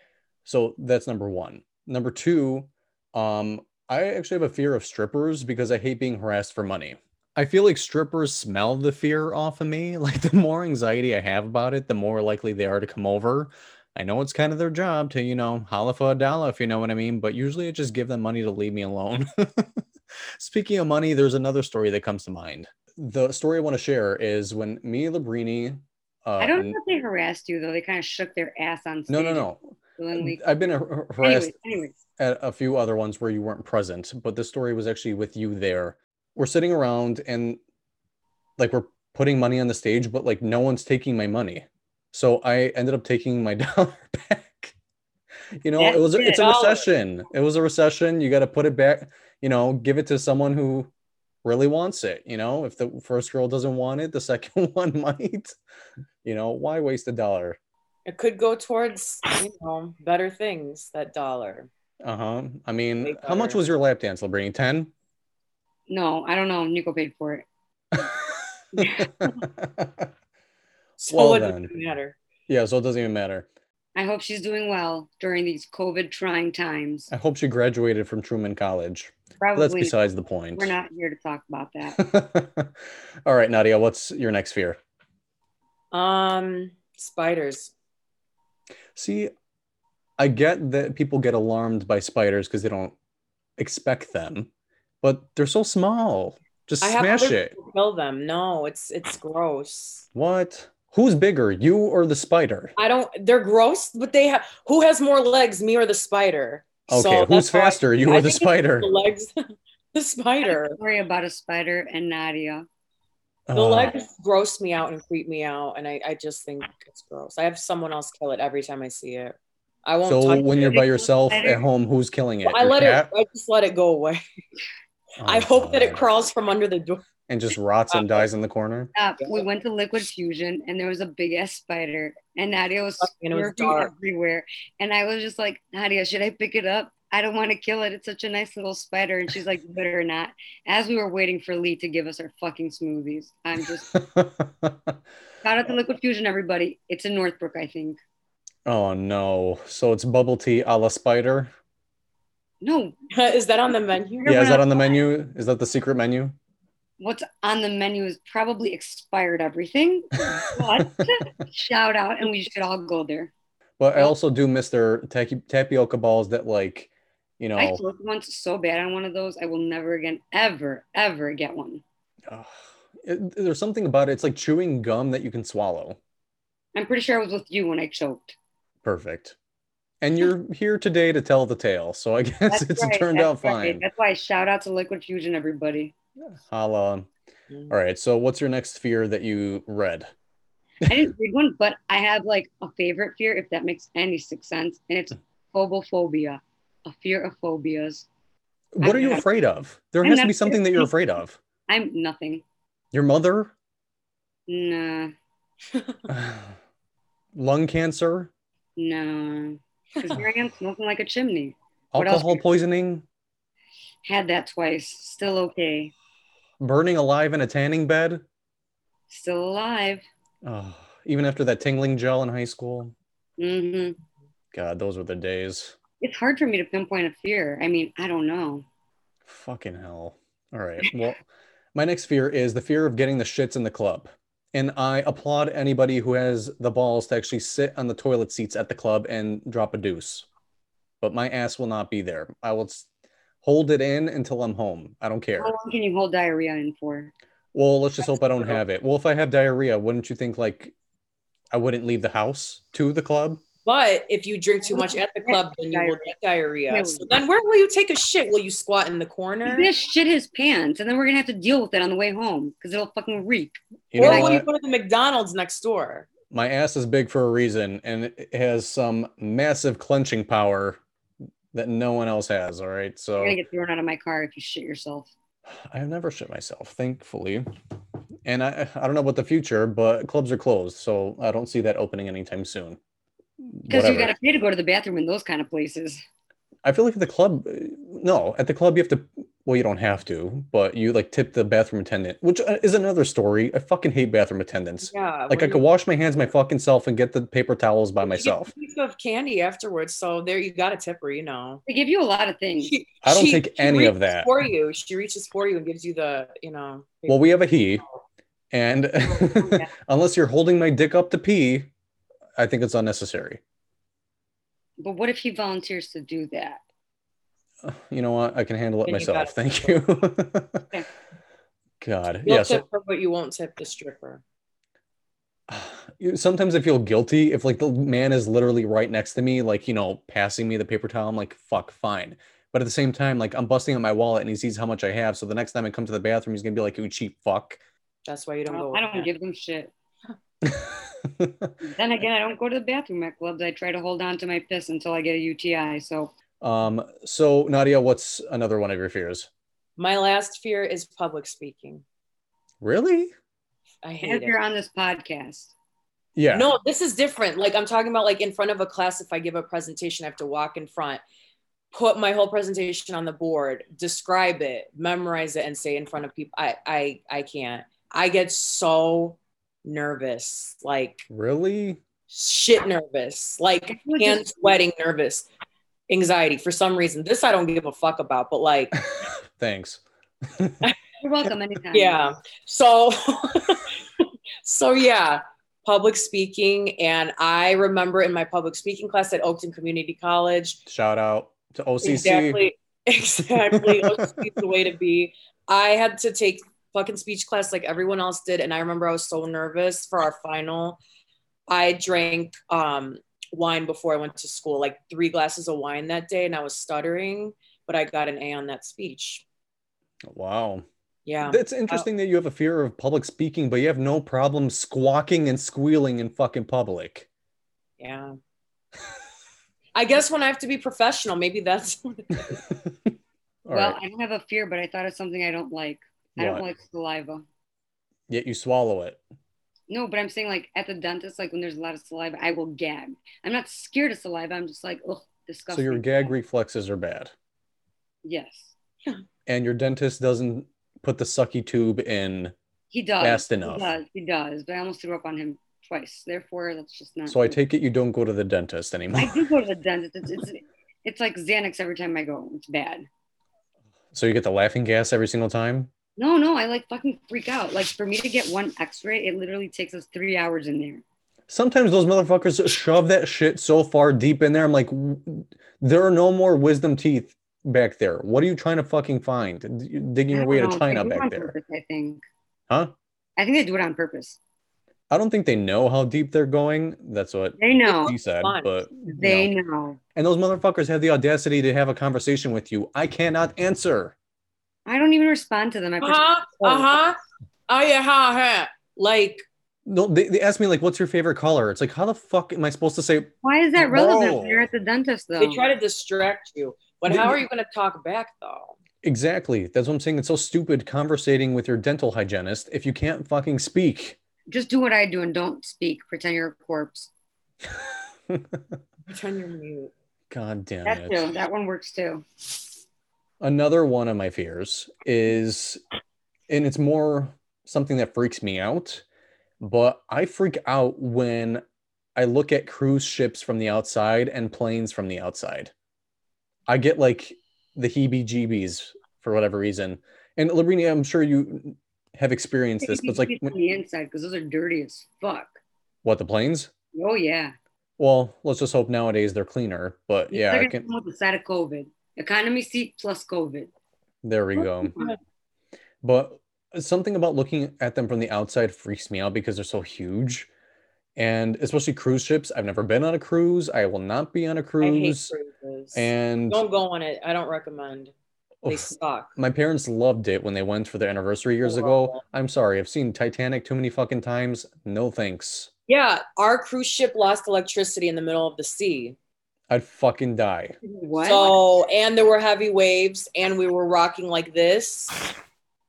So that's number one. Number two, um, I actually have a fear of strippers because I hate being harassed for money. I feel like strippers smell the fear off of me. Like the more anxiety I have about it, the more likely they are to come over. I know it's kind of their job to, you know, holla for a dollar if you know what I mean, but usually I just give them money to leave me alone. Speaking of money, there's another story that comes to mind. The story I want to share is when me, Labrini, uh, I don't and- know if they harassed you, though. They kind of shook their ass on stage. no, no, no. Willingly. I've been har- harassed Anyways, anyways. at a few other ones where you weren't present, but this story was actually with you there. We're sitting around and like we're putting money on the stage, but like no one's taking my money. So I ended up taking my dollar back. You know, it That's was a- it's a it. Dollar. recession. It was a recession. You got to put it back, you know, give it to someone who really wants it, you know? If the first girl doesn't want it, the second one might. You know, why waste a dollar? It could go towards, you know, better things, that dollar. Uh-huh. I mean, Way how much better. was your lap dance, Labrini? 10? No, I don't know. Nico paid for it. So Well it doesn't then. matter. yeah, so it doesn't even matter. I hope she's doing well during these COVID trying times. I hope she graduated from Truman College. But that's Probably besides the point. we're not here to talk about that. All right, Nadia, what's your next fear? Um, spiders. See, I get that people get alarmed by spiders because they don't expect them, but they're so small. Just I have smash other it. people kill them. No, it's it's gross. What? Who's bigger, you or the spider? I don't. They're gross, but they have. Who has more legs, me or the spider? Okay, So who's that's how I- faster, you I or the think it's spider? The legs. the spider. Sorry about a spider and Nadia. The Uh, legs gross me out and creep me out, and I I just think it's gross. I have someone else kill it every time I see it. I won't. So touch when it. you're by yourself Spider. at home, who's killing it? I Your let cat? it. I just let it go away. Oh I my hope that it God. crawls from under the door. and just rots and Wow. dies in the corner. Uh, we went to Liquid Fusion and there was a big ass spider and Nadia was And it was lurking dark. everywhere. And I was just like, Nadia, should I pick it up? I don't want to kill it. It's such a nice little spider. And she's like, "You better not. As we were waiting for Lee to give us our fucking smoothies, I'm just shout out to Liquid Fusion, everybody. It's in Northbrook, I think. oh no. So it's bubble tea a la spider. No, is that on the menu? Yeah, is that on the menu? Is that the secret menu? what's on the menu is probably expired everything. But shout out, and we should all go there. But I Well- also do miss their taki- tapioca balls that, like, you I know, floated once so bad on one of those. I will never again, ever, ever get one. ugh. It- there's something about it. It's like chewing gum that you can swallow. I'm pretty sure I was with you when I choked. Perfect. And you're here today to tell the tale. So I guess it's right, turned out that's right. fine. That's why shout out to Liquid Fusion, everybody. Holla. Mm. All right. So what's your next fear that you read? I didn't read one, but I have like a favorite fear, if that makes any six sense, and it's phobophobia, a fear of phobias. What are you Okay. afraid of? There I'm has to not be something that you're afraid of. I'm nothing. Your mother? Nah, Lung cancer? no. Because here I am smoking like a chimney. What else? Alcohol poisoning? Had that twice. Still okay. Burning alive in a tanning bed? Still alive. Oh, even after that tingling gel in high school? hmm God, those were the days. It's hard for me to pinpoint a fear. I mean, I don't know. Fucking hell. All right. Well, my next fear is the fear of getting the shits in the club. And I applaud anybody who has the balls to actually sit on the toilet seats at the club and drop a deuce. But my ass will not be there. I will s- hold it in until I'm home. I don't care. How long can you hold diarrhea in for? Well, let's just hope I don't Absolutely. have it. Well, if I have diarrhea, wouldn't you think like I wouldn't leave the house to the club? But if you drink too much at the club, then you will get diarrhea. Diarrhea. So then where will you take a shit? Will you squat in the corner? He's gonna shit his pants, and then we're gonna have to deal with it on the way home because it'll fucking reek. You or know will you what? go to the McDonald's next door? My ass is big for a reason and it has some massive clenching power that no one else has. All right. So You're gonna get thrown out of my car if you shit yourself. I have never shit myself, thankfully. And I, I don't know about the future, but clubs are closed. So I don't see that opening anytime soon. Because you Whatever. gotta pay to go to the bathroom in those kind of places. I feel like at the club, uh, no, at the club you have to. Well, you don't have to, but you like tip the bathroom attendant, which uh, is another story. I fucking hate bathroom attendants. Yeah. Like I could wash my hands my fucking self and get the paper towels by myself. You get a piece of candy afterwards, so there you got a tipper, you know. They give you a lot of things. She- I don't take any of reaches that. for you. She reaches for you and gives you the, you know. Well, we have a he, and Oh, Yeah. unless you're holding my dick up to pee, I think it's unnecessary. But what if he volunteers to do that? Uh, You know what? I can handle it Then you myself. got it. Thank you. God, You'll yeah. So tip her, but you won't tip the stripper. You- sometimes I feel guilty if like the man is literally right next to me, like you know, passing me the paper towel. I'm like, fuck, fine. But at the same time, like I'm busting out my wallet and he sees how much I have. So the next time I come to the bathroom, he's gonna be like, "You cheap fuck." That's why you don't go. I don't with give them shit. Then again, I don't go to the bathroom at clubs. I try to hold on to my piss until I get a UTI. So um. So Nadia, what's another one of your fears? that. My last fear is public speaking. Really? I hate as it. you're on this podcast, Yeah. No, this is different. Like I'm talking about like in front of a class, if I give a presentation, I have to walk in front, put my whole presentation on the board, describe it, memorize it, and say in front of people. I I I can't. I get so nervous, like Really? shit nervous, like Well, just- hands sweating nervous, anxiety for some reason. This I don't give a fuck about, but like Thanks. you're welcome anytime. yeah so so yeah public speaking and i remember in my public speaking class at oakton community college Shout out to OCC. exactly exactly OCC is the way to be i had to take fucking speech class like everyone else did and i remember i was so nervous for our final i drank um wine before i went to school like three glasses of wine that day and i was stuttering but i got an a on that speech Wow. yeah That's Uh, interesting that you have a fear of public speaking, but you have no problem squawking and squealing in fucking public. Yeah. I guess when I have to be professional, maybe that's All well, right. I don't have a fear, but I thought of something I don't like. I What? don't like saliva. Yet you swallow it. No, but I'm saying like at the dentist, like when there's a lot of saliva, I will gag. I'm not scared of saliva. I'm just like, oh, So Disgusting. your gag reflexes are bad, Yes. and your dentist doesn't put the sucky tube in He does. fast He enough. does. He does. But I almost threw up on him twice. Therefore, that's just not. So I take it you don't go to the dentist I anymore. do go to the dentist. It's, it's, it's like Xanax every time I go. It's bad. So you get the laughing gas every single time. No, no, I like fucking freak out. Like for me to get one X-ray, it literally takes us three hours in there. Sometimes those motherfuckers shove that shit so far deep in there. I'm like, "W- there are no more wisdom teeth back there. What are you trying to fucking find? D- You're digging I your don't way to know. They China do it back on there, purpose, I think. huh? I think they do it on purpose. I don't think they know how deep they're going. That's what They know. he said. fun. But They know. and those motherfuckers have the audacity to have a conversation with you. I cannot answer. I don't even respond to them. I Uh huh. Uh huh. Oh yeah. Ha ha. Like No, they, they asked me like, "What's your favorite color?" It's like, how the fuck am I supposed to say? Why is that relevant? Uh-huh. Whoa. when You're at the dentist though. they try to distract you, but They- how are you going to talk back though? Exactly. That's what I'm saying. It's so stupid conversating with your dental hygienist if you can't fucking speak. Just do what I do and don't speak. Pretend you're a corpse. Pretend you're mute. God damn That it. too. That one works too. Another one of my fears is, and it's more something that freaks me out, but I freak out when I look at cruise ships from the outside and planes from the outside. I get like the heebie jeebies for whatever reason. And Labrini, I'm sure you have experienced this, but it's like, on the inside because those are dirty as fuck. what, the planes? Oh yeah. Well, let's just hope nowadays they're cleaner, but yeah, They're I gonna can, come with the side of COVID. Economy seat plus COVID. there Oh, we go. but something about looking at them from the outside freaks me out because they're so huge and especially cruise ships i've never been on a cruise i will not be on a I hate cruises cruises. and don't go on it. I don't recommend. They oof, suck. my parents loved it when they went for their anniversary years love ago that. i'm sorry i've seen titanic too many fucking times no thanks Yeah, our cruise ship lost electricity in the middle of the sea. i'd fucking die What? So, and there were heavy waves, and we were rocking like this.